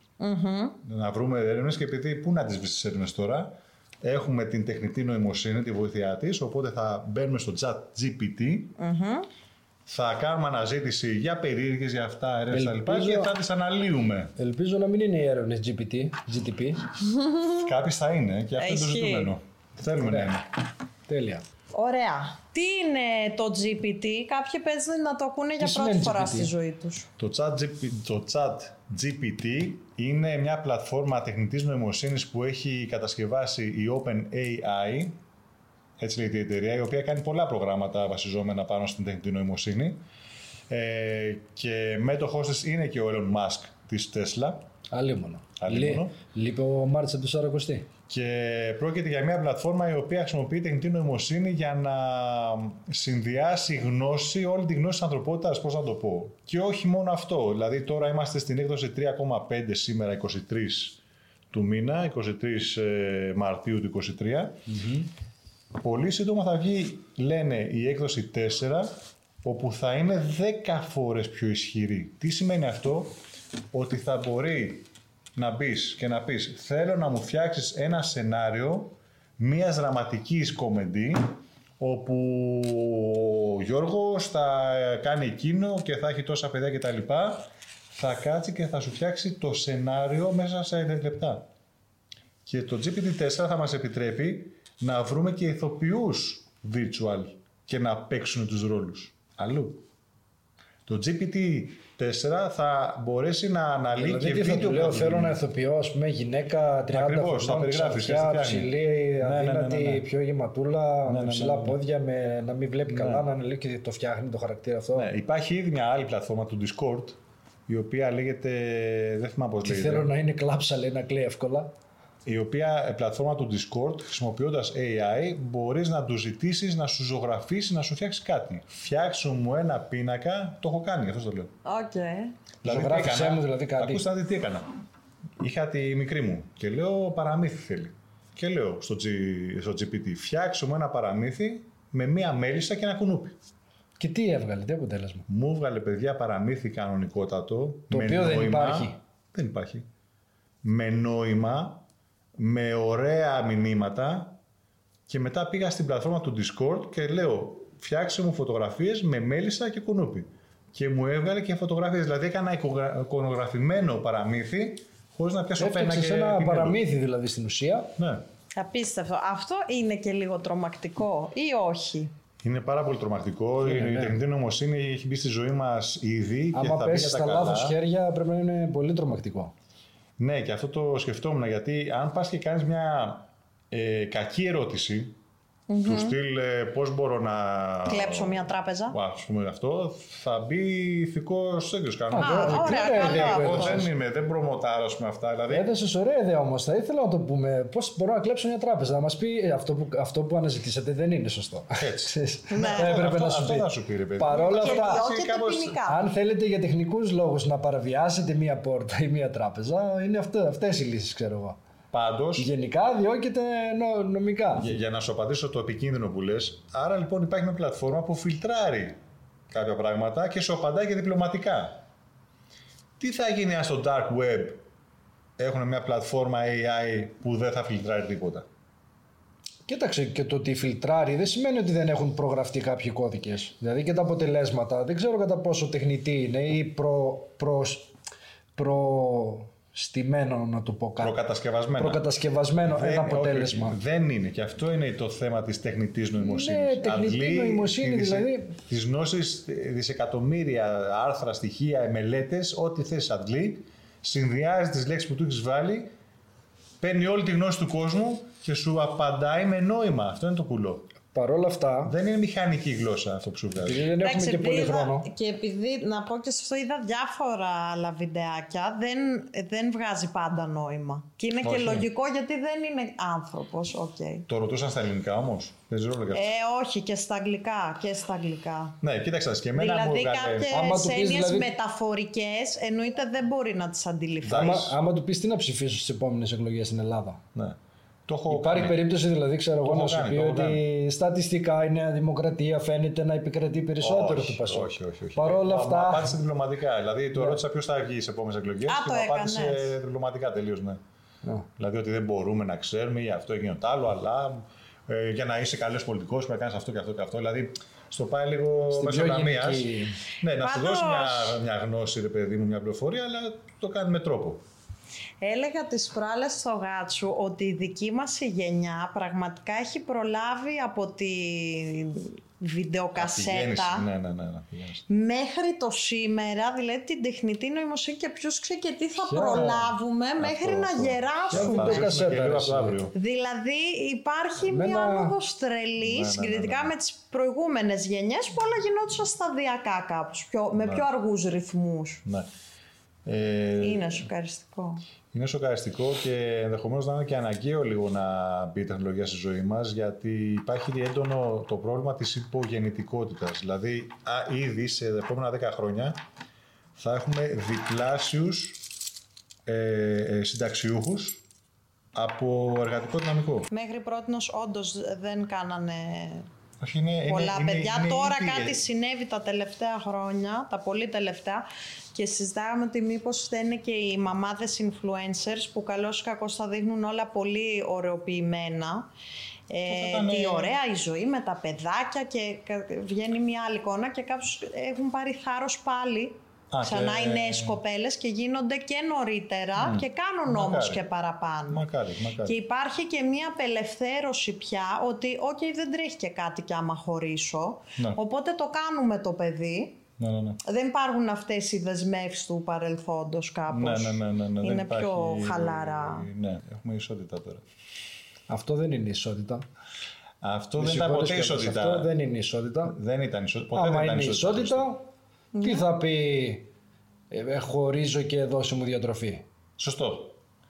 να βρούμε έρευνες και επειδή πού να τις βρεις τις έρευνες τώρα, έχουμε την τεχνητή νοημοσύνη, τη βοήθειά της, οπότε θα μπαίνουμε στο chat GPT, θα κάνουμε αναζήτηση για περίεργες, για αυτά έρευνες τα λοιπά Ελπίζω- και θα τις αναλύουμε. Ελπίζω να μην είναι οι έρευνε GPT, GTP. Κάποιες θα είναι και αυτό είναι το Ισχύει. ζητούμενο. Θέλουμε να είναι. Τέλεια. Ωραία. Τι είναι το GPT, Κάποιοι παίζουν να το ακούνε για πρώτη σημαίνει φορά GPT? στη ζωή του. Το chat, GP το chat GPT είναι μια πλατφόρμα τεχνητής νοημοσύνης που έχει κατασκευάσει η OpenAI, έτσι λέγεται η εταιρεία, η οποία κάνει πολλά προγράμματα βασιζόμενα πάνω στην τεχνητή νοημοσύνη. Ε, και μέτοχός της είναι και ο Elon Musk της Tesla. Αλίμονο. Αλίμονο. Λ- Λείπει ο Μάρτς από το 40 Και πρόκειται για μια πλατφόρμα η οποία χρησιμοποιεί τεχνητή νοημοσύνη για να συνδυάσει γνώση, όλη τη γνώση της ανθρωπότητας, πώς να το πω. Και όχι μόνο αυτό, δηλαδή τώρα είμαστε στην έκδοση 3,5 σήμερα, 23 του μήνα, 23 ε, Μαρτίου του 23. Πολύ σύντομα θα βγει, λένε, η έκδοση 4, όπου θα είναι 10 φορές πιο ισχυρή. Τι σημαίνει αυτό? Ότι θα μπορεί να μπει και να πεις θέλω να μου φτιάξεις ένα σενάριο μιας δραματικής κομμεντή όπου ο Γιώργος θα κάνει εκείνο και θα έχει τόσα παιδιά και τα λοιπά θα κάτσει και θα σου φτιάξει το σενάριο μέσα σε 5 λεπτά. Και το GPT-4 θα μας επιτρέπει να βρούμε και ηθοποιούς virtual και να παίξουν τους ρόλους. Αλλού. Το GPT-4 θα μπορέσει να αναλύει Δηλαδή και τι θα βίντεο του λέω, που θα θέλω βγουν. να ηθοποιώ, ας πούμε, γυναίκα 30 Ακριβώς, θα χρονών, περιγράφεις, ξαφιά, έτσι φτιάχνει. ψηλή, Ναι, ναι, ναι, ναι, αδύνατη, ναι. πιο γεματούλα, ναι, με ναι, ψηλά ναι, ναι. πόδια, με, να μην βλέπει καλά, να είναι λίγο και το φτιάχνει το χαρακτήρα αυτό. Ναι, υπάρχει ήδη μια άλλη πλατφόρμα του Discord, η οποία λέγεται. Δεν θυμάμαι πώ Τι λέγεται. θέλω να είναι κλάψα, λέει, να κλαίει εύκολα. Η οποία ε, πλατφόρμα του Discord, χρησιμοποιώντα AI, μπορεί να του ζητήσει να σου ζωγραφίσει, να σου φτιάξει κάτι. Φτιάξου μου ένα πίνακα, το έχω κάνει, γι' αυτό το λέω. Οκ. Ζωγράφησέ μου δηλαδή κάτι. Ακούστε να δείτε τι έκανα. Είχα τη μικρή μου και λέω παραμύθι θέλει. Και λέω στο, G, στο GPT, φτιάξου μου ένα παραμύθι με μία μέλισσα και ένα κουνούπι. Και τι έβγαλε, τι αποτέλεσμα. Μου έβγαλε παιδιά παραμύθι κανονικότατο. Το οποίο δεν υπάρχει. Δεν υπάρχει. Με νόημα, με ωραία μηνύματα και μετά πήγα στην πλατφόρμα του Discord και λέω φτιάξε μου φωτογραφίες με μέλισσα και κουνούπι. Και μου έβγαλε και φωτογραφίες, δηλαδή έκανα εικογρα- εικονογραφημένο παραμύθι χωρίς να πιάσω πένα και Έφτιαξε ένα πινέλο. παραμύθι δηλαδή στην ουσία. Ναι. Απίστευτο. Αυτό είναι και λίγο τρομακτικό ή όχι. Είναι πάρα πολύ τρομακτικό. η ναι. τεχνητή νοημοσύνη έχει μπει στη ζωή μας ήδη και Άμα θα μπει για πέσει τα στα καλά. λάθο χέρια πρέπει να είναι πολύ τρομακτικό. Ναι, και αυτό το σκεφτόμουν γιατί αν πας και κάνεις μια ε, κακή ερώτηση, του στυλ ε, πώς μπορώ να... Κλέψω μια τράπεζα. Ας πούμε αυτό, θα μπει ηθικός έγκριος κανόνα. Α, δεν- ωραία, δεν Ε, είναι καλό ιδέα που αυτό. Εγώ έδωσες. δεν είμαι, δεν προμοτάρω ας πούμε, αυτά. Δηλαδή, Έδωσε ωραία ιδέα όμω. Θα ήθελα να το πούμε. Πώ μπορώ να κλέψω μια τράπεζα. Να μα πει «Ε, αυτό που, αυτό που αναζητήσατε δεν είναι σωστό. Έτσι. Ξέρεις, Ναι. θα έπρεπε Αυτό- να αυτό σου πει. θα σου πει, ρε παιδί. Παρόλα Και αυτά, διώκεται κάπως- ποινικά. αν θέλετε για τεχνικού λόγου να παραβιάσετε μια πόρτα ή μια τράπεζα, είναι αυτέ οι λύσει, ξέρω εγώ. πάντως, για... Γενικά διώκεται νο- νομικά. για να σου απαντήσω το επικίνδυνο που λες, άρα λοιπόν υπάρχει μια πλατφόρμα που φιλτράρει κάποια πράγματα και σου απαντάει και διπλωματικά. Τι θα γίνει αν στο dark web έχουν μια πλατφόρμα AI που δεν θα φιλτράρει τίποτα. Κοίταξε και το ότι φιλτράρει δεν σημαίνει ότι δεν έχουν προγραφτεί κάποιοι κώδικε. Δηλαδή και τα αποτελέσματα δεν ξέρω κατά πόσο τεχνητή είναι ή προ. προ, προ στημένο, να το πω κάτι. Προκατασκευασμένα. Προκατασκευασμένο Δεν- ένα όχι, αποτέλεσμα. όχι, δεν είναι. Και αυτό είναι το θέμα τη τεχνητή νοημοσύνη. Ναι, τεχνητή νοημοσύνη, δηλαδή. Τι γνώσει, δισεκατομμύρια άρθρα, στοιχεία, μελέτε, ό,τι θε αντλεί, συνδυάζει τι λέξει που του έχει βάλει, παίρνει όλη τη γνώση του κόσμου και σου απαντάει με νόημα. Αυτό είναι το κουλό. Παρ' όλα αυτά, Δεν είναι μηχανική γλώσσα αυτό που σου βγάζει. επειδή δεν έχουμε Εντάξει, και πολύ επειδή είδα- χρόνο. Και επειδή, να πω και σε αυτό, είδα διάφορα άλλα βιντεάκια, δεν, δεν βγάζει πάντα νόημα. Και είναι και ναι. Όχι. λογικό γιατί δεν είναι άνθρωπος, οκ. Το ρωτούσαν στα ελληνικά όμω. Παίζει ρόλο και αυτό. Ε, όχι, και στα αγγλικά, και στα αγγλικά. Ναι, κοίταξε, και εμένα μου δηλαδή έβγαλε- άμα κάποιες του πεις, έννοιες δηλαδή- μεταφορικές εννοείται δεν μπορεί να τις αντιληφθεί. Άμα, Εντάξει. άμα του πει τι να ψηφίσω στι επόμενε εκλογέ στην Ελλάδα. Ναι. Το έχω Υπάρχει κάνει. περίπτωση δηλαδή, ξέρω εγώ, έχω να σου κάνει, πει το έχω ότι στατιστικά η Νέα Δημοκρατία φαίνεται να επικρατεί περισσότερο όχι, του Πασόκ. Όχι, όχι, όχι. Παρ' όλα Μα- αυτά. Ναι. Μα απάντησε διπλωματικά. Δηλαδή το ρώτησα ποιο θα βγει στι επόμενε εκλογέ. Α, Και το μου έκανες. απάντησε διπλωματικά τελείω, ναι. Ναι. Δηλαδή ότι δεν μπορούμε να ξέρουμε ή αυτό έγινε το άλλο, αλλά ε, για να είσαι καλό πολιτικό πρέπει να κάνει αυτό και αυτό και αυτό. Δηλαδή στο πάει λίγο Στην πιο μεσογραμμία. γενική- Ναι, να σου Πάντως- δώσει μια, μια γνώση, ρε παιδί μου, μια πληροφορία, αλλά το κάνει με τρόπο. Έλεγα τις προάλλες στο γάτσου ότι η δική μας η γενιά πραγματικά έχει προλάβει από τη Τη γέννηση. βιντεοκασέτα Ναι, ναι, ναι. ναι, τη γέννηση. μέχρι το σήμερα, δηλαδή την τεχνητή νοημοσύνη και ποιος ξέρει και τι θα Ποια- προλάβουμε Ε, μέχρι να αυτό. Ποια Θα γεράσουμε. βάζω. ζήσουμε κασέτα, και λίγο ρε, από το εσύ. αύριο. Δηλαδή υπάρχει Εμένα- μια άνοδος τρελή Ναι, ναι, συγκριτικά ναι, ναι. με τις προηγούμενες γενιές που όλα γινόντουσαν σταδιακά κάπως, πιο, με πιο αργούς ρυθμούς. Ναι. Ε, Είναι σοκαριστικό. Είναι σοκαριστικό και ενδεχομένω να είναι και αναγκαίο λίγο να μπει η τεχνολογία στη ζωή μα, γιατί υπάρχει έντονο το πρόβλημα τη υπογεννητικότητα. Δηλαδή, α, ήδη σε τα επόμενα 10 χρόνια θα έχουμε διπλάσιου ε, ε, συνταξιούχου από εργατικό δυναμικό. Μέχρι πρώτη όντω δεν κάνανε Όχι, είναι, είναι- πολλά είναι- παιδιά. είναι Τώρα ήδη- κάτι συνέβη τα τελευταία χρόνια, τα πολύ τελευταία, και συζητάγαμε ότι μήπω δεν είναι και οι μαμάδε influencers που καλώ ή κακώ τα δείχνουν όλα πολύ ωραιοποιημένα. Αυτό Ε, ήταν, τι ε, ωραία η ζωή με τα παιδάκια και κα- βγαίνει μια άλλη εικόνα και κάποιους έχουν πάρει θάρρος πάλι Α, ξανά και- Ναι. οι νέες κοπέλες και γίνονται και νωρίτερα και κάνουν Μακάρι. όμως και παραπάνω. Μακάρι, μακάρι. Και υπάρχει και μία απελευθέρωση πια ότι «ΟΚ, δεν τρέχει και κάτι κι άμα χωρίσω, Ναι. οπότε το κάνουμε το παιδί». Ναι, ναι, ναι. Δεν υπάρχουν αυτές οι δεσμεύσεις του παρελθόντος κάπως. Ναι, ναι, ναι, ναι, ναι, δεν Είναι υπάρχει- πιο χαλαρά. Ναι, έχουμε ισότητα τώρα. Αυτό δεν είναι ισότητα. Αυτό Με δεν ήταν συγχωρείς ποτέ κιόλας, ισότητα. Αυτό δεν είναι ισότητα. Δεν ήταν ισότητα. Ποτέ Άμα δεν ήταν είναι ισότητα. ισότητα, Ναι. τι θα πει ε, ε, χωρίζω και δώσε μου διατροφή. Σωστό.